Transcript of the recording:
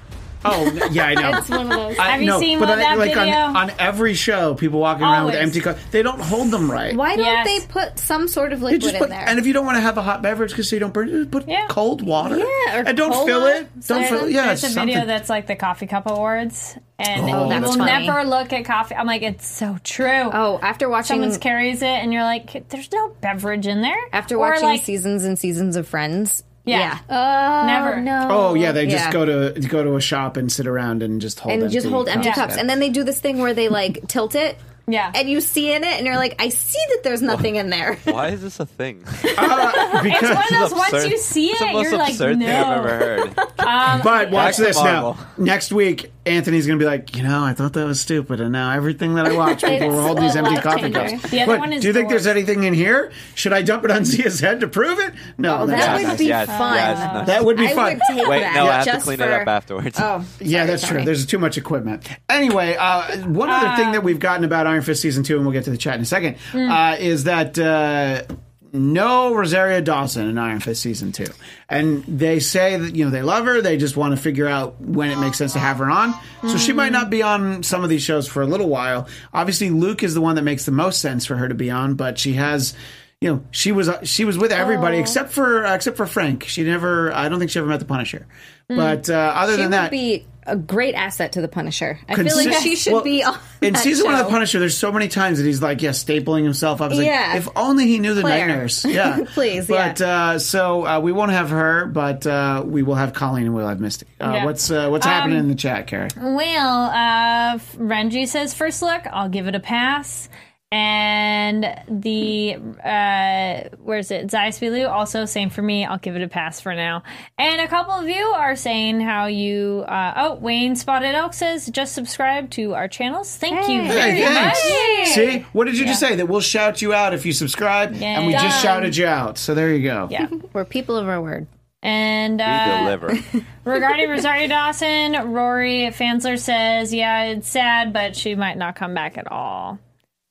Oh yeah, I know. It's one of those. I, Have you no, seen but one- I- that like video? On, on every show, people walking around with Always. empty cups. They don't hold them right. Why don't Yes. they put some sort of They liquid just in put, there? and if you don't want to have a hot beverage because you don't burn, just put Yeah. cold water. Yeah, or and don't cola. fill it. Don't There- fill. Yeah, there's a something. video that's like the coffee cup awards, and Oh, you that's will funny. never look at coffee. I'm like, it's so true. oh, after watching Someone carries it, and you're like, there's no beverage in there. after Or, watching like, seasons and seasons of Friends, Yeah. Oh, Never. No. Oh yeah, they just Yeah. go to go to a shop and sit around and just hold and empty just hold empty cups. cups, and then they do this thing where they like tilt it. Yeah. And you see in it, and you're like, I see that there's nothing in there. why is this a thing? It's one of those once you see it, most you're like, absurd thing I've ever no. heard. Um, um, but watch this now. Next week, Anthony's going to be like, you know, I thought that was stupid, and now everything that I watch, people will hold these empty life coffee cups. The other But one is do you think the there's anything in here? Should I dump it on Zia's head to prove it? No, Oh, that would nice. be yes, fun. yes, That would be I fun. would take Wait, that. no, I have to clean for, it up afterwards. Oh, Yeah, sorry, that's true. There's too much equipment. Anyway, uh, one other thing uh, that we've gotten about Iron Fist season two, and we'll get to the chat in a second, uh, is that uh, no Rosario Dawson in Iron Fist season two, and they say that you know they love her. They just want to figure out when it makes sense to have her on. So she might not be on some of these shows for a little while. Obviously, Luke is the one that makes the most sense for her to be on, but she has. You know, she was she was with everybody except for uh, except for Frank. She never. I don't think she ever met the Punisher. But uh, other She than that, be a great asset to the Punisher. I feel like she should well, be on in that season one of the Punisher. There's so many times that he's like, yeah, stapling himself. I was like, Yeah. if only he knew the Claire. night nurse. Yeah, Please, But yeah. uh, so uh, we won't have her, but uh, we will have Colleen and we'll have Misty. Uh, Yeah. What's uh, what's happening in the chat, Carrie? Well, uh, Renji says first look, I'll give it a pass. And the uh, where's it? Zayas Vilu also same for me. I'll give it a pass for now. And a couple of you are saying how you. Uh, oh, Wayne Spotted Elk says just subscribe to our channels. Thank you very Hey, much. thanks. See, what did you just say? That we'll shout you out if you subscribe, and we just shouted you out. So there you go. Yeah. We're people of our word. And We uh, deliver. regarding Rosario Dawson, Rory Fansler says, "Yeah, it's sad, but she might not come back at all."